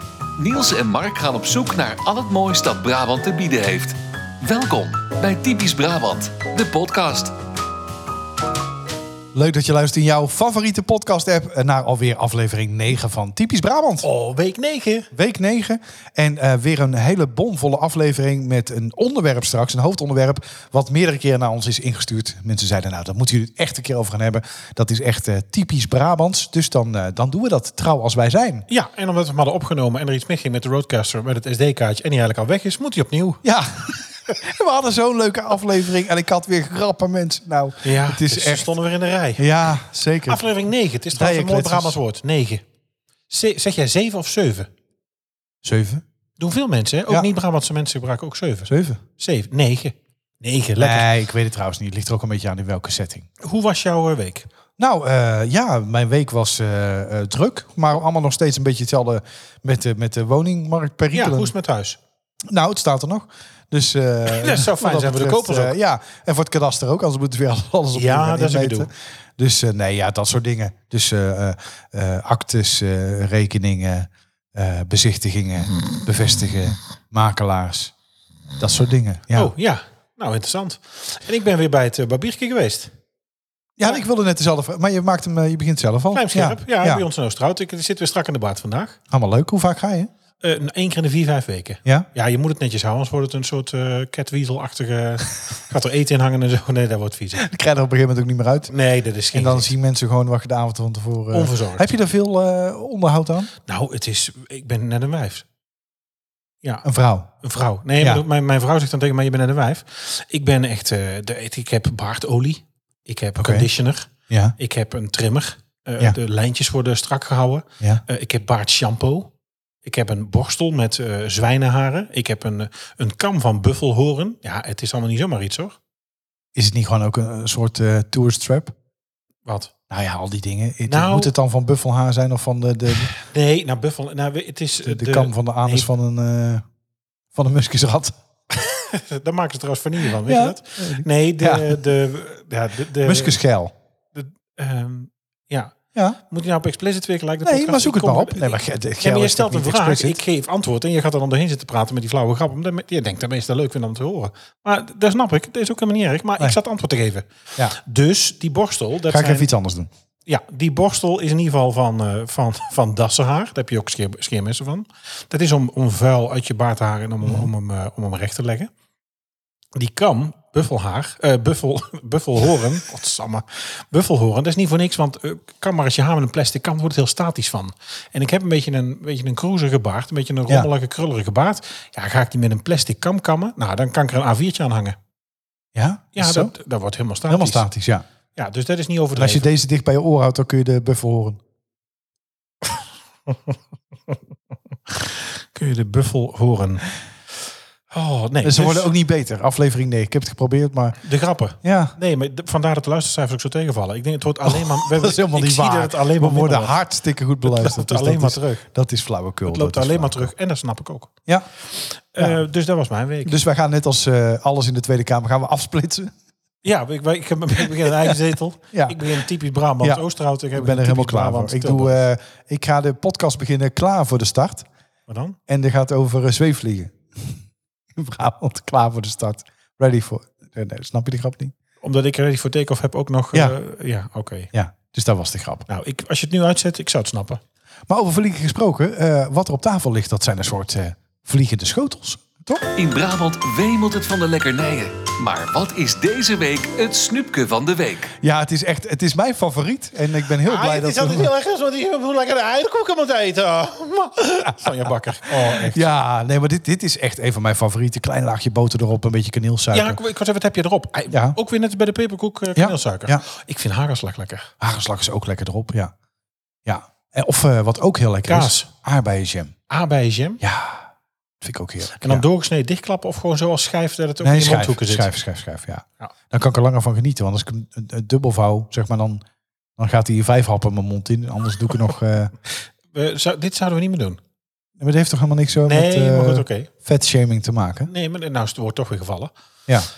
Niels en Mark gaan op zoek naar al het moois dat Brabant te bieden heeft. Welkom bij Typisch Brabant, de podcast. Leuk dat je luistert in jouw favoriete podcast-app naar alweer aflevering 9 van Typisch Brabant. Oh, week 9. Week 9 en eh, weer een hele bomvolle aflevering met een onderwerp straks, een hoofdonderwerp, wat meerdere keren naar ons is ingestuurd. Mensen zeiden nou, daar moeten jullie het echt een keer over gaan hebben. Dat is echt eh, typisch Brabants, dus dan, eh, dan doen we dat trouw als wij zijn. Ja, en omdat we hem hadden opgenomen en er iets misging met de Roadcaster, met het SD-kaartje en die eigenlijk al weg is, moet hij opnieuw. Ja, we hadden zo'n leuke aflevering en ik had weer grappen mensen. Nou, het is dus Ze echt... stonden weer in de rij. Ja, zeker. Aflevering 9. Het is trouwens een mooi Diacletus. Brabants woord. 9. Ze- zeg jij 7 of 7? 7? Doen veel mensen, hè? Ook Ja. niet Brabantse mensen gebruiken ook 7. 7? 7. 9. 9, lekker. Nee, ik weet het trouwens niet. Het ligt er ook een beetje aan in welke setting. Hoe was jouw eh, week? Nou eh, ja, mijn week was eh, eh, druk, maar allemaal nog steeds een beetje hetzelfde met de, met de woningmarkt Ja, perikelen. hoe is het met huis? nou, het staat er nog. Dus, eh, dat zou fijn wat zijn voor de betreft, kopers eh, ook. ja, en voor het kadaster ook, anders moeten we weer alles op Ja, dat is wat ik Dus eh, nee, ja, dat soort dingen. Dus eh, eh, eh, actes, eh, rekeningen, eh, bezichtigingen, Hmm. bevestigen, makelaars, dat soort dingen. Ja. Oh, ja. Nou, interessant. En ik ben weer bij het eh, barbierke geweest. ja, ik wilde net dezelfde, vraag, maar je maakt hem, eh, je begint zelf al. Klein scherp. Ja, bij ja. ons in Oosterhout. Ik zit weer strak in de baard vandaag. Allemaal leuk. Hoe vaak ga je? Eh, nou, één keer in de vier, vijf weken. Ja. Ja, je moet het netjes houden, anders wordt het een soort eh catweasel-achtige... Gaat er eten in hangen en zo. Nee, dat wordt vies. Ik krijg er op een gegeven moment ook niet meer uit. Nee, dat is geen... En dan zien mensen gewoon wat je de avond van tevoren... eh, Onverzorgd. Heb je daar veel eh, onderhoud aan? Nou, het is... Ik ben net een wijf. Ja, Een vrouw. een vrouw. Nee, Ja. maar mijn, mijn vrouw zegt dan tegen mij, je bent net een wijf. Ik ben echt... eh, de, ik heb baardolie. Ik heb Oké. conditioner. Ja. Ik heb een trimmer. Eh, Ja. De lijntjes worden strak gehouden. ja. Eh, ik heb baardshampoo. Ik heb een borstel met eh, zwijnenharen. Ik heb een, eh, een kam van buffelhoren. Ja, het is allemaal niet zomaar iets hoor. Is het niet gewoon ook een, een soort eh tourist trap? Wat? Nou ja, al die dingen. Het- Nou- Moet het dan van buffelhaar zijn of van de, de, Nee, nou buffel. Nou, we- het is eh, de, de kam van de anus nee. van een... eh van een muskisrat? eh, Daar maken ze trouwens vanille van, weet Ja. je dat? Nee, de, Ja. de, ja, de, de Muskusgeil. ehm, ja. Ja. Moet je nou op explicit weer gelijk de Nee, podcast- maar zoek Ik het maar kom- op. Nee, maar, ge- de Ja, geil maar je is toch stelt een niet vraag, explicit? ik geef antwoord en je gaat er dan doorheen zitten praten met die flauwe grap. Omdat je denkt dat mensen dat leuk vinden om te horen. Maar d- dat snap ik, dat is ook helemaal niet erg. Maar Nee. ik zat antwoord te geven. Ja. Dus die borstel, dat Ga ik zijn- even iets anders doen. ja, die borstel is in ieder geval van, eh, van, van dassenhaar. Daar heb je ook scheer, scheermessen van. Dat is om, om vuil uit je baard te haren en om, Mhm. om, hem, eh, om hem recht te leggen. Die kam, buffelhaar, eh buffel, buffelhoren, godsamme, buffelhoren, dat is niet voor niks, want eh, kam maar als je haar met een plastic kam, wordt het heel statisch van. En ik heb een beetje een, beetje een cruisige baard, een beetje een Ja. rommelige, krullerige baard. Ja, ga ik die met een plastic kam kammen, nou, dan kan ik er een A4'tje aan hangen. Ja? Is Ja, het zo? dat, dat wordt helemaal statisch. Helemaal statisch, ja. Ja, dus dat is niet En als je overdreven. deze dicht bij je oor houdt, dan kun je de buffel horen. Kun je de buffel horen? Oh, nee. En dus ze worden ook niet beter. Aflevering 9. Ik heb het geprobeerd, maar De grappen. ja. Nee, maar de- vandaar dat de luistercijfers ook zo tegenvallen. Ik denk het wordt alleen maar... we- Oh, Dat is helemaal ik niet zie waar. dat het alleen maar we worden minder wordt. hartstikke goed beluisterd. loopt dus alleen dat maar is- terug. Dat is flauwekul. Het loopt dat is alleen maar flauwekul. terug. En dat snap ik ook. Ja, Eh, dus dat was mijn week. dus wij gaan net als eh, alles in de Tweede Kamer gaan we afsplitsen. Ja, ik, ik, heb- ik begin een eigen zetel. Ja. Ik begin typisch Brabant, Ja. Oosterhout. Ik, heb Ik ben er een helemaal typisch klaar Brabant, voor. Ik, doe, Tilburg. eh, ik ga de podcast beginnen klaar voor de start. Maar dan? En die gaat over eh, zweefvliegen. In Brabant, klaar voor de start. Ready for... Nee, nee, snap je de grap niet? Omdat ik ready voor take-off heb ook nog... Ja. Ja, ja oké. Ja, dus dat was de grap. Nou, ik, als je het nu uitzet, ik zou het snappen. Maar over vliegen gesproken, eh, wat er op tafel ligt, dat zijn een soort eh, vliegende schotels. Toch? In Brabant wemelt het van de lekkernijen. Maar wat is deze week het snoepje van de week? Ja, het is echt, het is mijn favoriet. En ik ben heel blij dat... we- erg is, want ik moet lekker de eierkoeken moet eten. Sonja Bakker. Oh, echt. Ja, nee, maar dit, dit is echt een van mijn favorieten. Klein laagje boter erop, een beetje kaneelsuiker. Ja, ik, ik wou zeggen, wat heb je erop? Ei, Ja. Ook weer net als bij de peperkoek eh kaneelsuiker. ja. Ik vind hagelslag lekker. Hagelslag is ook lekker erop, ja. ja. En Of eh, wat ook heel lekker is, Kaas. aardbeienjam. Aardbeienjam. Ja, dat vind ik ook heerlijk. En dan ja. doorgesneden dichtklappen of gewoon zoals schijf dat het ook nee, in je schijf, mondhoeken zit. schijf, schijf, schijf, ja. Ja. Dan kan ik er langer van genieten. Want als ik een, een, een dubbel vouw, zeg maar, dan, dan gaat hij hier vijf happen mijn mond in. Anders doe ik er nog... eh, nee, We- zou- dit zouden we niet meer doen. maar dat heeft toch helemaal niks zo Nee, met eh maar goed, oké. vetshaming te maken? Nee, maar nou is het woord toch weer gevallen. Ja.